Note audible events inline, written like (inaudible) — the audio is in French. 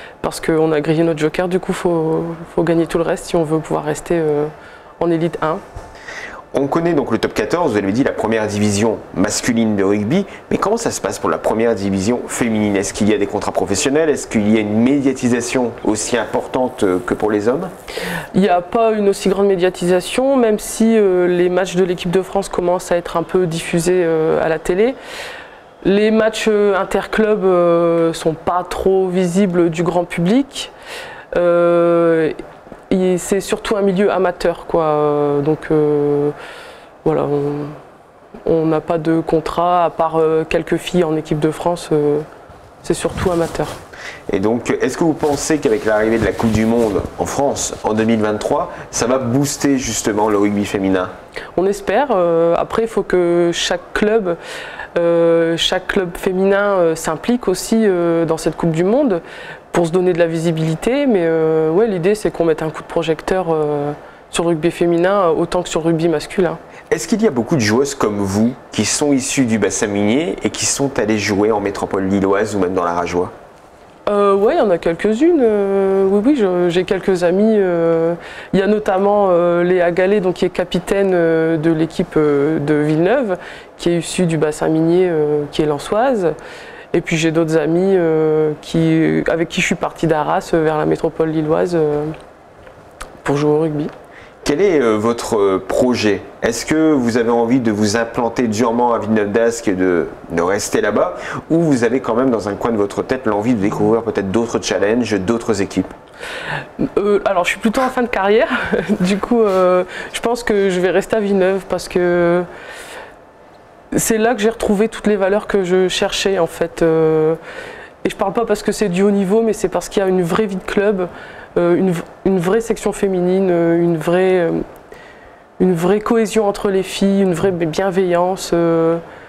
parce qu'on a grillé notre joker. Du coup, il faut, faut gagner tout le reste si on veut pouvoir rester euh, en élite 1. On connaît donc le top 14, vous l'avez dit, la première division masculine de rugby. Mais comment ça se passe pour la première division féminine? Est-ce qu'il y a des contrats professionnels? Est-ce qu'il y a une médiatisation aussi importante euh, que pour les hommes? Il n'y a pas une aussi grande médiatisation, même si euh, les matchs de l'équipe de France commencent à être un peu diffusés euh, à la télé. Les matchs euh, interclubs euh, sont pas trop visibles du grand public. Euh, c'est surtout un milieu amateur, Donc voilà, on- n'a pas de contrat à part quelques filles en équipe de France. c'est surtout amateur. Et donc, est-ce que vous pensez qu'avec l'arrivée de la Coupe du Monde en France en 2023, ça va booster justement le rugby féminin? On espère. euh, après, il faut que chaque club, euh, chaque club féminin euh, s'implique aussi dans cette Coupe du Monde pour se donner de la visibilité. Mais ouais, l'idée, c'est qu'on mette un coup de projecteur sur le rugby féminin autant que sur le rugby masculin. Est-ce qu'il y a beaucoup de joueuses comme vous qui sont issues du bassin minier et qui sont allées jouer en métropole lilloise ou même dans la Rajoie? Euh, oui, il y en a quelques-unes. euh, oui, oui, j'ai quelques amis. euh, Il y a notamment euh, Léa Gallet, donc, qui est capitaine de l'équipe de Villeneuve, qui est issue du bassin minier, qui est lançoise. Et puis j'ai d'autres amis avec qui je suis partie d'Arras vers la métropole lilloise pour jouer au rugby. Quel est euh, votre euh, projet? Est-ce que vous avez envie de vous implanter durement à Villeneuve d'Ascq et de, de rester là-bas? Ou vous avez quand même dans un coin de votre tête l'envie de découvrir peut-être d'autres challenges, d'autres équipes? Euh, alors, je suis plutôt en fin de carrière. (laughs) du coup, je pense que je vais rester à Villeneuve parce que c'est là que j'ai retrouvé toutes les valeurs que je cherchais en fait. Et je parle pas parce que c'est du haut niveau, mais c'est parce qu'il y a une vraie vie de club, une, v- une vraie section féminine, euh, une vraie, euh, une vraie cohésion entre les filles, une vraie bienveillance. euh.